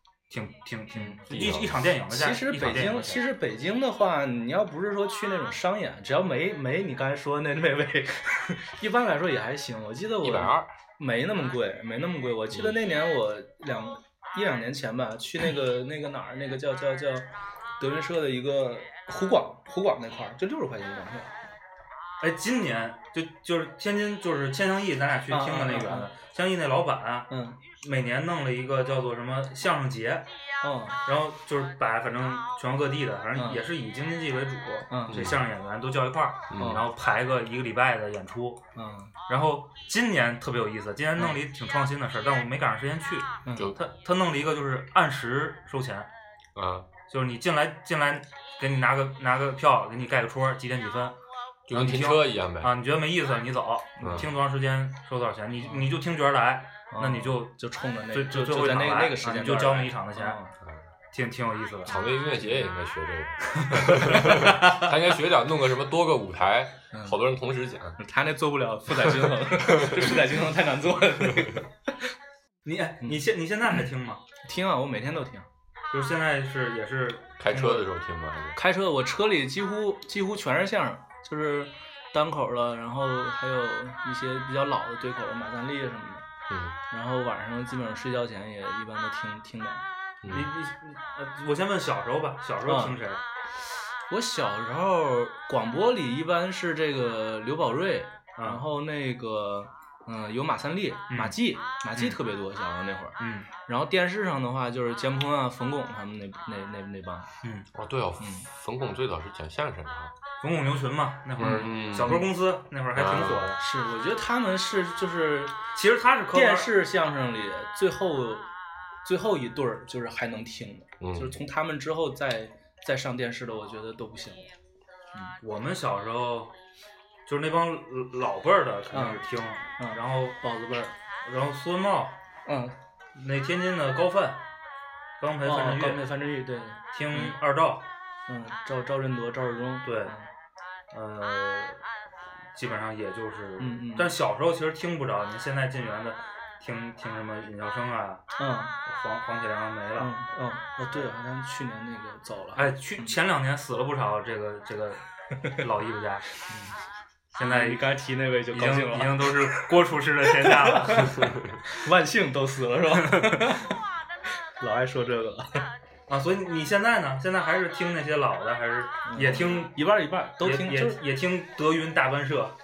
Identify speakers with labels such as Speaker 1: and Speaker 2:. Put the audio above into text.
Speaker 1: 挺挺挺
Speaker 2: 嗯
Speaker 1: 一一场电影的价，
Speaker 3: 其实
Speaker 1: 一场
Speaker 3: 北
Speaker 1: 电影
Speaker 3: 京，
Speaker 1: 的
Speaker 3: 其
Speaker 1: 价
Speaker 3: 实北京的话，你要不是说去那种商演，只要没没你刚才说的那那位， 一般来说也还行。我记得我
Speaker 2: 一百二，
Speaker 3: 没那么贵，没那么贵。我记得那年我两一两年前吧，去那个那个哪儿，那个叫叫叫德云社的一个湖广湖广那块儿，就六十块钱一张票。
Speaker 1: 哎，今年就就是天津就是千祥艺，咱俩去
Speaker 3: 啊
Speaker 1: 听的那
Speaker 3: 啊
Speaker 1: 个
Speaker 3: 啊啊
Speaker 1: 千祥艺那老板啊
Speaker 3: 嗯，
Speaker 1: 每年弄了一个叫做什么相声节，
Speaker 3: 哦，
Speaker 1: 然后就是把反正全国各地的，反正
Speaker 3: 嗯
Speaker 1: 也是以京津冀为主，
Speaker 3: 嗯
Speaker 1: 这相声演员都叫一块儿，
Speaker 3: 嗯
Speaker 1: 然后排个一个礼拜的演出。
Speaker 3: 嗯
Speaker 1: 然后今年特别有意思，今年弄了一挺创新的事儿，但我没赶上时间去。
Speaker 3: 嗯，
Speaker 2: 就
Speaker 1: 他他弄了一个就是按时收钱，
Speaker 2: 啊，
Speaker 1: 就是你进来进来给你拿个拿个票，给你盖个戳，几点几分
Speaker 2: 就跟停车一样呗。
Speaker 1: 啊？你觉得没意思，你走，
Speaker 2: 嗯
Speaker 1: 你听多长时间收多少钱，
Speaker 3: 嗯
Speaker 1: 你你就听角儿来，那你就
Speaker 3: 就冲着那
Speaker 1: 最
Speaker 3: 就
Speaker 1: 最后一
Speaker 3: 在
Speaker 1: 场
Speaker 3: 那
Speaker 1: 来
Speaker 3: 那个时
Speaker 1: 啊
Speaker 3: 间
Speaker 1: 你就
Speaker 3: 段
Speaker 1: 交
Speaker 3: 来
Speaker 1: 那一场的钱
Speaker 3: 哦
Speaker 2: 嗯
Speaker 1: 挺挺有意思的。
Speaker 2: 草莓音乐节也应该学这个，他应该学点弄个什么多个舞台，
Speaker 3: 嗯
Speaker 2: 好多人同时讲。
Speaker 3: 他那做不了负载均衡， 负载均衡太难做了。 那个
Speaker 1: 你哎
Speaker 3: 嗯
Speaker 1: 你现你现在还听吗？
Speaker 3: 听啊，我每天都听。
Speaker 1: 就是现在是也是
Speaker 2: 开车的时候听嗯吗？
Speaker 1: 嗯
Speaker 2: 还是
Speaker 3: 开车，我车里几乎几乎全是相声，就是单口的，然后还有一些比较老的对口的马三立什么的。
Speaker 2: 嗯
Speaker 3: 然后晚上基本上睡觉前也一般都听听点儿。
Speaker 1: 你
Speaker 2: 嗯，
Speaker 1: 你呃，我先问小时候吧，小时候听谁？
Speaker 3: 我小时候广播里一般是这个刘宝瑞，
Speaker 1: 嗯
Speaker 3: 然后那个嗯有马三立、
Speaker 1: 嗯
Speaker 3: 马季、马季
Speaker 1: 嗯
Speaker 3: 特别多，小时候那会儿。
Speaker 1: 嗯
Speaker 3: 然后电视上的话就是姜昆啊、冯巩他们那那那那帮。
Speaker 1: 嗯，
Speaker 2: 哦对哦
Speaker 3: 嗯，
Speaker 2: 冯巩最早是讲相声的啊，
Speaker 1: 冯巩牛群嘛，那会儿
Speaker 2: 嗯
Speaker 1: 小说公司那会儿还挺火的。
Speaker 3: 是，我
Speaker 4: 啊
Speaker 3: 觉得他们是就是
Speaker 1: 其实他是科班
Speaker 3: 电视相声里最后最后一对儿，就是还能听的，
Speaker 2: 嗯
Speaker 3: 就是从他们之后再再上电视的，我觉得都不行。嗯
Speaker 1: 我们小时候就是那帮老辈儿的肯定是听，
Speaker 3: 嗯嗯
Speaker 1: 然后
Speaker 3: 包子辈儿，
Speaker 1: 然后苏文茂，
Speaker 3: 嗯，
Speaker 1: 那天津的高范，刚才范
Speaker 3: 哦，
Speaker 1: 振
Speaker 3: 刚才
Speaker 1: 玉
Speaker 3: 范振钰，对，
Speaker 1: 听二赵，
Speaker 3: 嗯，赵赵振铎、赵世忠，
Speaker 1: 对
Speaker 3: 嗯
Speaker 1: 呃，基本上也就是，
Speaker 3: 嗯嗯
Speaker 1: 但小时候其实听不着，你现在进园的听听什么尹笑声啊，
Speaker 3: 嗯
Speaker 1: 黄黄铁 良没了。
Speaker 3: 嗯嗯，哦对，好像去年那个走了，
Speaker 1: 哎，去
Speaker 3: 嗯
Speaker 1: 前两年死了不少这个这个 老艺术家，嗯现在已
Speaker 3: 才提那位就
Speaker 1: 经已经都是郭厨师的天下 了。
Speaker 3: 万幸都死了是吧？老爱说这个了，
Speaker 1: 啊，所以你现在呢？现在还是听那些老的，还是
Speaker 3: 嗯
Speaker 1: 也听
Speaker 3: 一半儿一半儿都听，
Speaker 1: 也
Speaker 3: 就是
Speaker 1: 也也听德云大班社。